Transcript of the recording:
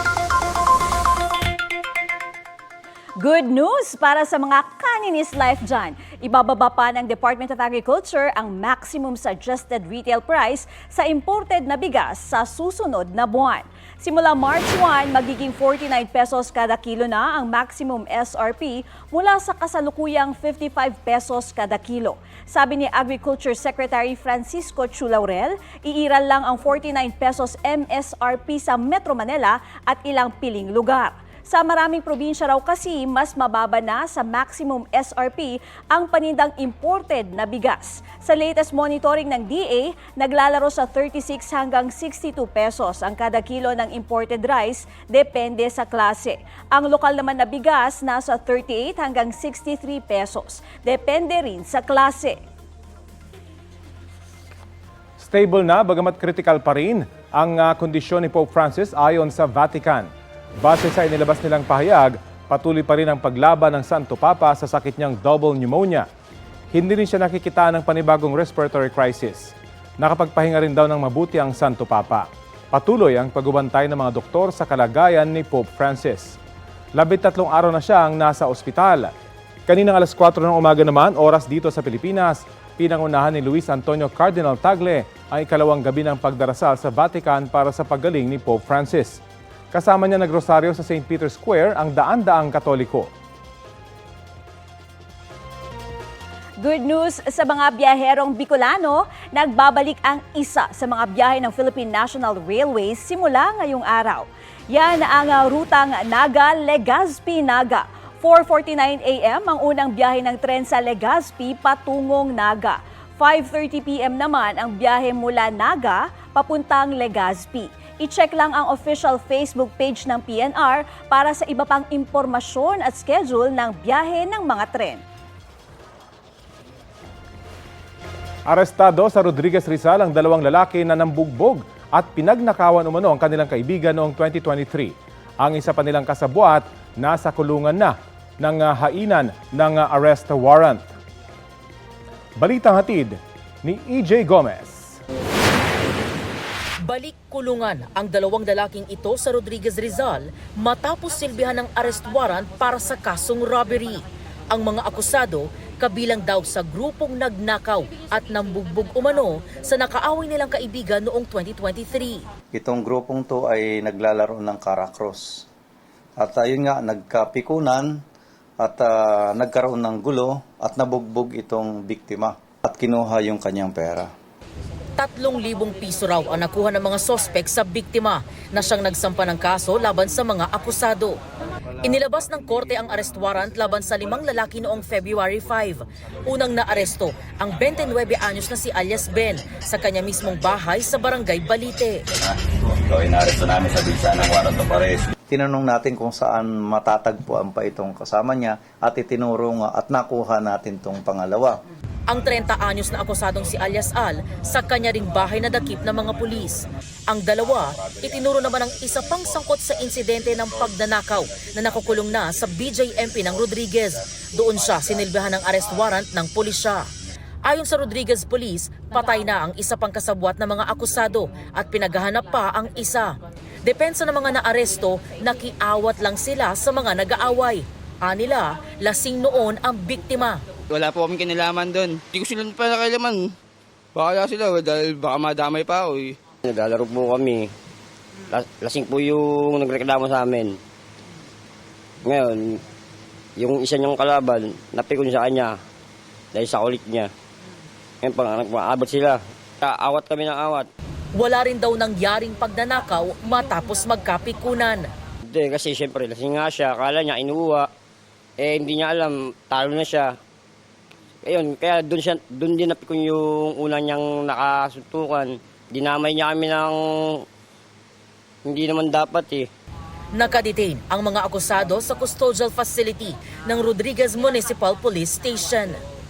Good news para sa mga kaninis life dyan. Ibababa pa ng Department of Agriculture ang maximum suggested retail price sa imported na bigas sa susunod na buwan. Simula March 1, magiging 49 pesos kada kilo na ang maximum SRP mula sa kasalukuyang 55 pesos kada kilo. Sabi ni Agriculture Secretary Francisco Chulaurel, iiral lang ang 49 pesos MSRP sa Metro Manila at ilang piling lugar. Sa maraming probinsya raw kasi, mas mababa na sa maximum SRP ang panindang imported na bigas. Sa latest monitoring ng DA, naglalaro sa 36 hanggang 62 pesos ang kada kilo ng imported rice, depende sa klase. Ang lokal naman na bigas nasa 38 hanggang 63 pesos, depende rin sa klase. Stable na bagamat critical pa rin ang ah, kondisyon ni Pope Francis ayon sa Vatican. Base sa inilabas nilang pahayag, patuloy pa rin ang paglaban ng Santo Papa sa sakit niyang double pneumonia. Hindi rin siya nakikita ng panibagong respiratory crisis. Nakapagpahinga rin daw ng mabuti ang Santo Papa. Patuloy ang pagubantay ng mga doktor sa kalagayan ni Pope Francis. Labit tatlong araw na siya ang nasa ospital. Kaninang alas 4 ng umaga naman, oras dito sa Pilipinas, pinangunahan ni Luis Antonio Cardinal Tagle ang ikalawang gabi ng pagdarasal sa Vatican para sa paggaling ni Pope Francis. Kasama niya nagrosaryo sa St. Peter's Square ang daan-daang katoliko. Good news sa mga biyaherong Bicolano, nagbabalik ang isa sa mga biyahe ng Philippine National Railways simula ngayong araw. Yan ang rutang Naga-Legazpi-Naga. 4.49 a.m. ang unang biyahe ng tren sa Legazpi patungong Naga. 5.30 p.m. naman ang biyahe mula Naga papuntang Legazpi. I-check lang ang official Facebook page ng PNR para sa iba pang impormasyon at schedule ng biyahe ng mga tren. Arestado sa Rodriguez Rizal ang dalawang lalaki na nambugbog at pinagnakawan umano ang kanilang kaibigan noong 2023. Ang isa pa nilang kasabwat nasa kulungan na ng ah, hainan ng ah, arrest warrant. Balitang hatid ni EJ Gomez. Balik kulungan ang dalawang lalaking ito sa Rodriguez Rizal matapos silbihan ng arrest warrant para sa kasong robbery. Ang mga akusado kabilang daw sa grupong nagnakaw at nambugbog umano sa nakaaway nilang kaibigan noong 2023. Itong grupong to ay naglalaro ng Caracross. At ayun nga, nagkapikunan at ah, nagkaroon ng gulo at nabugbog itong biktima at kinuha yung kanyang pera. Tatlong libong piso raw ang nakuha ng mga sospek sa biktima na siyang nagsampa ng kaso laban sa mga akusado. Inilabas ng korte ang arrest warrant laban sa limang lalaki noong February 5. Unang naaresto ang 29 anyos na si alias Ben sa kanya mismong bahay sa barangay Balite. Ito, inaresto namin sa bisa ng warrant of arrest. Tinanong natin kung saan matatagpuan pa itong kasama niya at itinuro nga at nakuha natin itong pangalawa. Ang 30 anyos na akusadong si alias Al sa kanya ring bahay na dakip ng mga pulis. Ang dalawa, itinuro naman ang isa pang sangkot sa insidente ng pagnanakaw na nakukulong na sa BJMP ng Rodriguez. Doon siya sinilbihan ng arrest warrant ng pulisya. Ayon sa Rodriguez Police, patay na ang isa pang kasabwat ng mga akusado at pinaghahanap pa ang isa. Depensa ng mga naaresto, nakiawat lang sila sa mga nag-aaway. Anila, lasing noon ang biktima. Wala po kami kinalaman doon. Hindi ko sila pa nakailaman. Baka sila dahil baka madamay pa ako eh. Naglalaro po kami. Las- Lasing po yung nagreklamo sa amin. Ngayon, yung isa niyang kalaban, napikon sa kanya dahil sa kulit niya. Ngayon, pag nagmaabot sila, awat kami ng awat. Wala rin daw nangyaring pagnanakaw matapos magkapikunan. Hindi, kasi siyempre, lasing nga siya. Akala niya, inuwa. Eh, hindi niya alam, talo na siya. Ayun, kaya doon siya, doon din napikon yung una niyang nakasuntukan. Dinamay niya kami ng hindi naman dapat eh. Nakadetain ang mga akusado sa custodial facility ng Rodriguez Municipal Police Station.